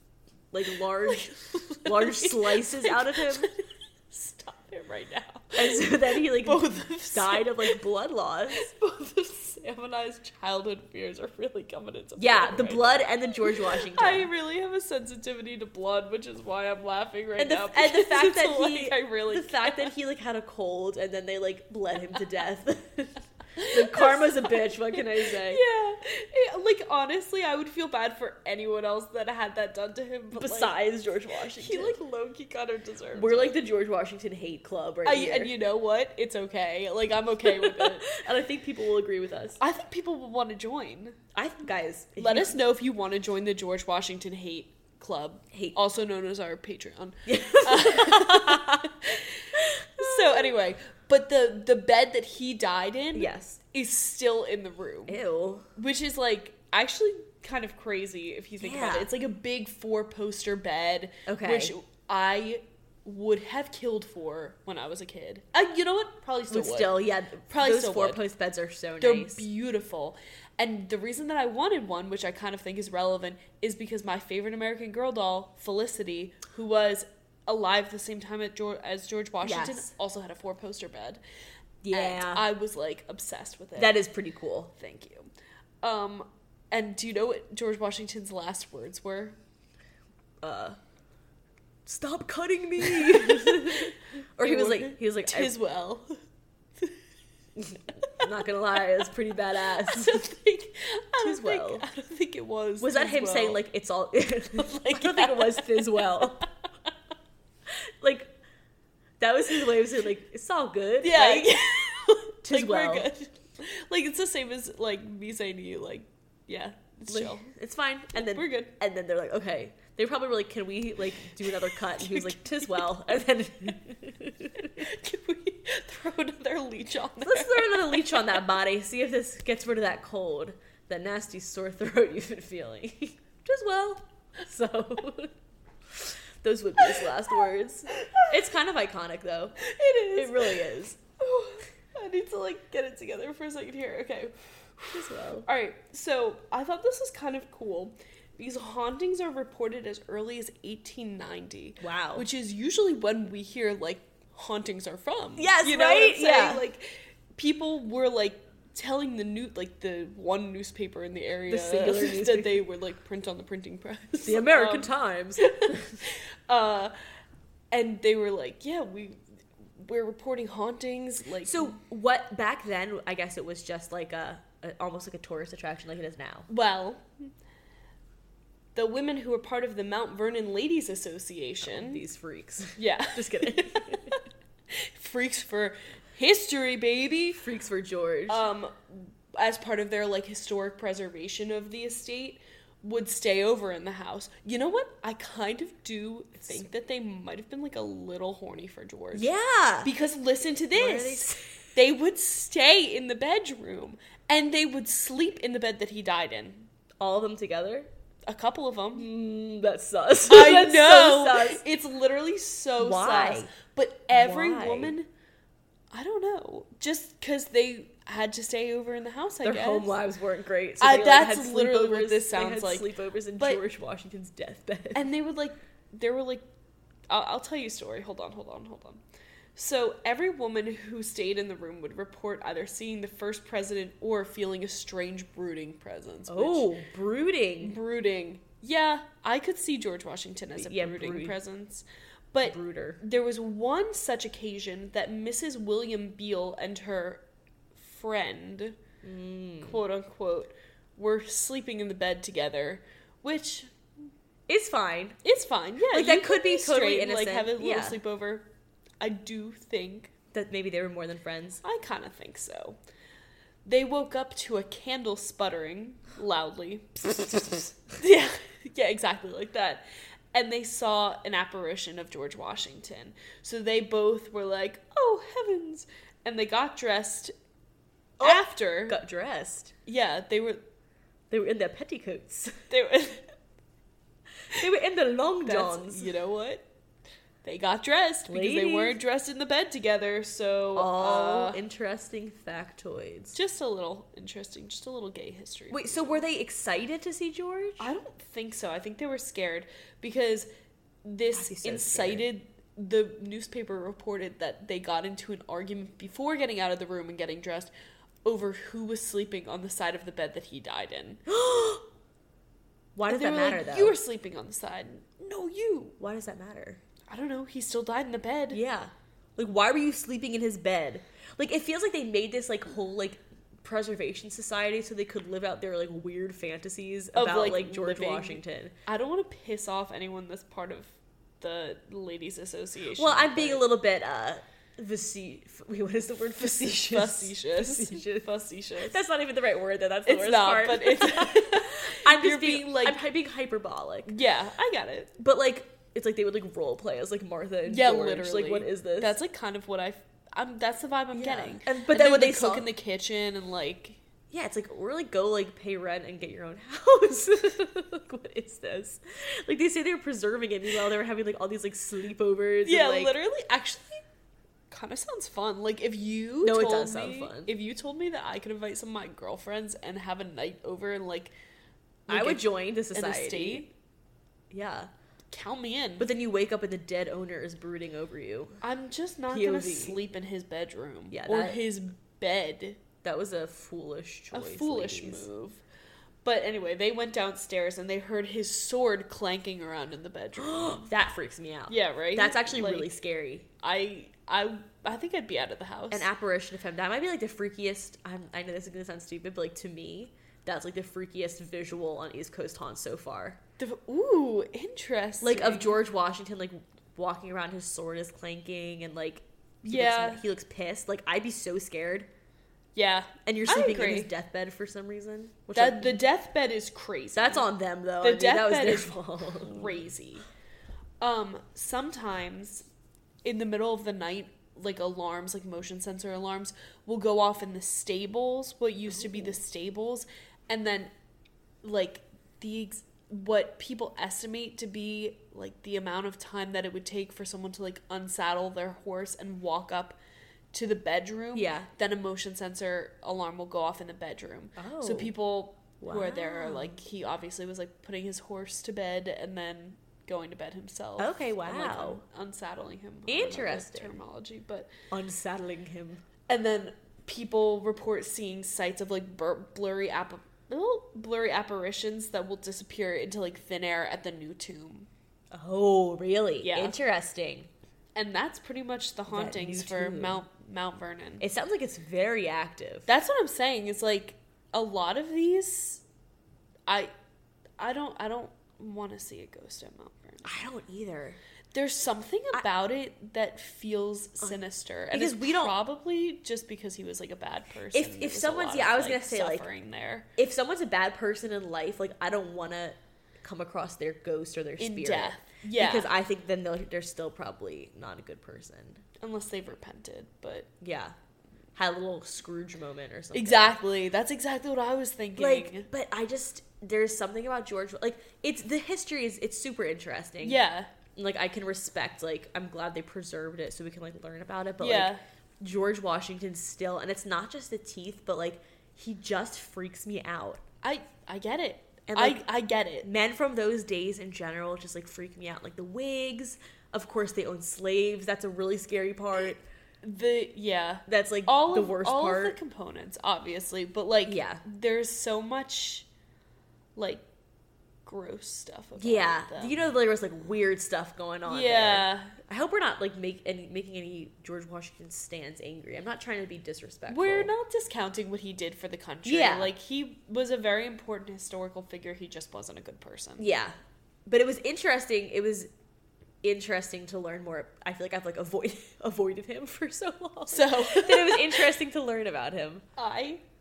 like large large slices out of him Stop it right now. and so then he like Both of died of like blood loss Both of Sam and I's childhood fears are really coming into yeah play the right blood now. and the george washington I really have a sensitivity to blood, which is why I'm laughing right and the, now. and the because fact it's that he like, I really the fact that he like had a cold and then they like bled him to death the karma's a bitch what can i say Yeah, It- like honestly, I would feel bad for anyone else that had that done to him. But, like, besides george washington he like Loki kind of deserves. we're it. like the george washington hate club right I, here. and you know what? It's okay. Like I'm okay with it. and i think people will agree with us I think people will want to join. i think guys if Let you- us know if you want to join the George Washington Hate Club, Hate. also known as our Patreon. so anyway, but the the bed that he died in yes is still in the room, ew which is like actually kind of crazy if you think about Yeah. it. It's like a big four poster bed, Okay. which I would have killed for when I was a kid. Uh, you know what? Probably still But would. still, yeah, Probably those still four would. post beds are so They're nice. beautiful. And the reason that I wanted one, which I kind of think is relevant, is because my favorite American Girl doll, Felicity, who was alive the same time at George, as George Washington, Yes. also had a four poster bed. And yeah, I was like obsessed with it. that is pretty cool. Thank you. Um, and do you know what George Washington's last words were? Uh, stop cutting me. or he was like, he was like, tis well. I'm not gonna lie, it's pretty I badass. don't think. I don't Tis think. well. I don't think it was. Was that tis him well. saying like it's all? I Like, don't think it was Fizz well. like that was his way of saying like it's all good. Yeah. Like, Like, tis well. we're good. Like it's the same as like me saying to you like, yeah, it's like, chill. it's fine. And then We're good. And then they're like, okay. They probably were like, can we like do another cut? And he was like, tis well. And then Can we throw another leech on there? let's throw another leech on that body. See if this gets rid of that cold, that nasty sore throat you've been feeling. Tis well. So those would be his last words. It's kind of iconic though. It is. It really is. I need to like get it together for a second here. Okay. Tis well. All right. So I thought this was kind of cool. These hauntings are reported as early as 1890, Wow. which is usually when we hear like hauntings are from. Yes, you know right? What I'm saying? Yeah. Like people were like telling the new like the one newspaper in the area singular newspaper. that they were like print on the printing press. the American Um, Times. uh, and they were like, "Yeah, we we're reporting hauntings." Like, So what back then? I guess it was just like a, a almost like a tourist attraction, like it is now. well, the women who were part of the Mount Vernon Ladies Association, These freaks. yeah, Just kidding. freaks for history, baby. freaks for George. Um, as part of their like historic preservation of the estate, would stay over in the house. You know what? I kind of do think that they might have been like a little horny for George. yeah. Because listen to are this. They would stay in the bedroom and they would sleep in the bed that he died in. All of them together. A couple of them. Mm, that's sus. I That's so know. sus. It's literally so Why? sus. But every Why? woman, I don't know, just because they had to stay over in the house, I Their guess. home lives weren't great. So Uh, they, that's like, had literally what sleepovers- this they had sounds like. Sleepovers in But- George Washington's deathbed. and they would like there were like I'll, I'll tell you a story hold on hold on hold on so every woman who stayed in the room would report either seeing the first president or feeling a strange brooding presence which- oh, Mm-hmm. brooding. brooding yeah i could see george washington as a Yeah, brooding brood- presence but Brooder. there was one such occasion that mrs william beale and her friend Hmm. Mm. quote unquote were sleeping in the bed together which It's fine. it's fine. Yeah, Like, that you could be totally straight and, Like have a innocent. little Yeah. sleepover. I do think. That maybe they were more than friends. I kind of think so. They woke up to a candle sputtering loudly. yeah, yeah, exactly like that. And they saw an apparition of George Washington. So they both were like, "Oh heavens!" And they got dressed. Oh. after, Got dressed. yeah, they were. They were in their petticoats. They were. They were in the long That's- johns. You know what? They got dressed because they Ladies. weren't dressed in the bed together. So All uh, interesting factoids. just a little interesting, just a little gay history. Wait, so were they excited to see George? I don't think so. I think they were scared because this I'd be so incited. The newspaper reported that they got into an argument before getting out of the room and getting dressed over who was sleeping on the side of the bed that he died in. Why does They that were matter like, though? You were sleeping on the side. No, you. Why does that matter? I don't know. He still died in the bed. Yeah. Like why were you sleeping in his bed? Like it feels like they made this like whole like preservation society so they could live out their like weird fantasies Of, about like, like, George living- Washington. I don't want to piss off anyone that's part of the ladies' association. Well, I'm being a but- little bit uh faci- wait, what is the word facetious? facetious. Facetious. Facetious. That's not even the right word though. That's the it's worst not, part. but it's I'm you're just being, being, like like- I'm hy- being hyperbolic. yeah. I got it. But like it's like they would like role play as like Martha and Yeah, George. literally. Like what is this? That's like kind of what I. am that's the vibe I'm Yeah. getting. And- but then they when would, they like, saw- cook in the kitchen and like yeah, it's like really go like pay rent and get your own house. like, what is this? Like they say they're preserving it, meanwhile they were having like all these like sleepovers. and, yeah, like, literally, actually, kind of sounds fun. Like if you No, it told does sound me- fun. If you told me that I could invite some of my girlfriends and have a night over and like, I like, would a- join the an society. estate, Yeah, count me in. but then you wake up and the dead owner is brooding over you. I'm just not POV. gonna sleep in his bedroom Yeah, or that- his bed. That was a foolish choice. a foolish ladies. move. But anyway, they went downstairs and they heard his sword clanking around in the bedroom. that freaks me out. yeah, right. That's actually Like, really scary. I I I think I'd be out of the house. An apparition of him. That might be like the freakiest. I'm, I know this is gonna sound stupid, but like to me, that's like the freakiest visual on East Coast haunts so far. The- ooh, interesting. Like of George Washington, like walking around, his sword is clanking, and like he Yeah. looks, he looks pissed. Like I'd be so scared. yeah, And you're I sleeping in agree. his deathbed for some reason. Which that like, the deathbed is crazy. that's on them though. The I mean, that was deathbed their is fault. crazy. Um, sometimes in the middle of the night, like alarms, like motion sensor alarms, will go off in the stables, what used to be the stables, and then like the ex- what people estimate to be like the amount of time that it would take for someone to like unsaddle their horse and walk up to the bedroom. Yeah. Then a motion sensor alarm will go off in the bedroom. So Oh. people who are there are Wow. like he obviously was like putting his horse to bed and then going to bed himself. Okay, and, like, wow. un- unsaddling him. I don't know the Interesting. terminology, but Unsaddling him. and then people report seeing sights of like bur- blurry app oh, blurry apparitions that will disappear into like thin air at the new tomb. Oh, really? Yeah. Interesting. And that's pretty much the hauntings new for tomb. Mount Mount Vernon. It sounds like it's very active. That's what I'm saying. It's like a lot of these I I don't I don't want to see a ghost at Mount Vernon. I don't either. There's something I- Uh, about it that feels sinister, and Because it's we don't- probably just because he was like a bad person. If- There if was a someone's- lot yeah, of, I was gonna say, like- suffering there If someone's a bad person in life, like I don't want to come across their ghost or their in spirit. death, yeah, Because I think then they're, they're still probably not a good person. unless they've repented. But Yeah. Had a little Scrooge moment or something. exactly, that's exactly what I was thinking. Like, but I just there's something about George. Like, it's the history is it's super interesting. yeah, Like I can respect. Like I'm glad they preserved it so we can like learn about it. But yeah, like George Washington still, and it's not just the teeth, but like he just freaks me out. I I get it. And, like- I I get it. Men from those days in general just like freak me out. Like the wigs. Of course, they owned slaves. That's a really scary part. The yeah, That's like all the of, worst all part. of the components, obviously, but like Yeah. there's so much like gross stuff. About yeah, them. you know there was like weird stuff going on. there. yeah. I hope we're not like make any, making any George Washington stands angry. I'm not trying to be disrespectful. We're not discounting what he did for the country. Yeah. Like he was a very important historical figure. He just wasn't a good person. Yeah, but it was interesting. It was interesting to learn more. I feel like I've like avoid avoided him for so long. So that it was interesting to learn about him. I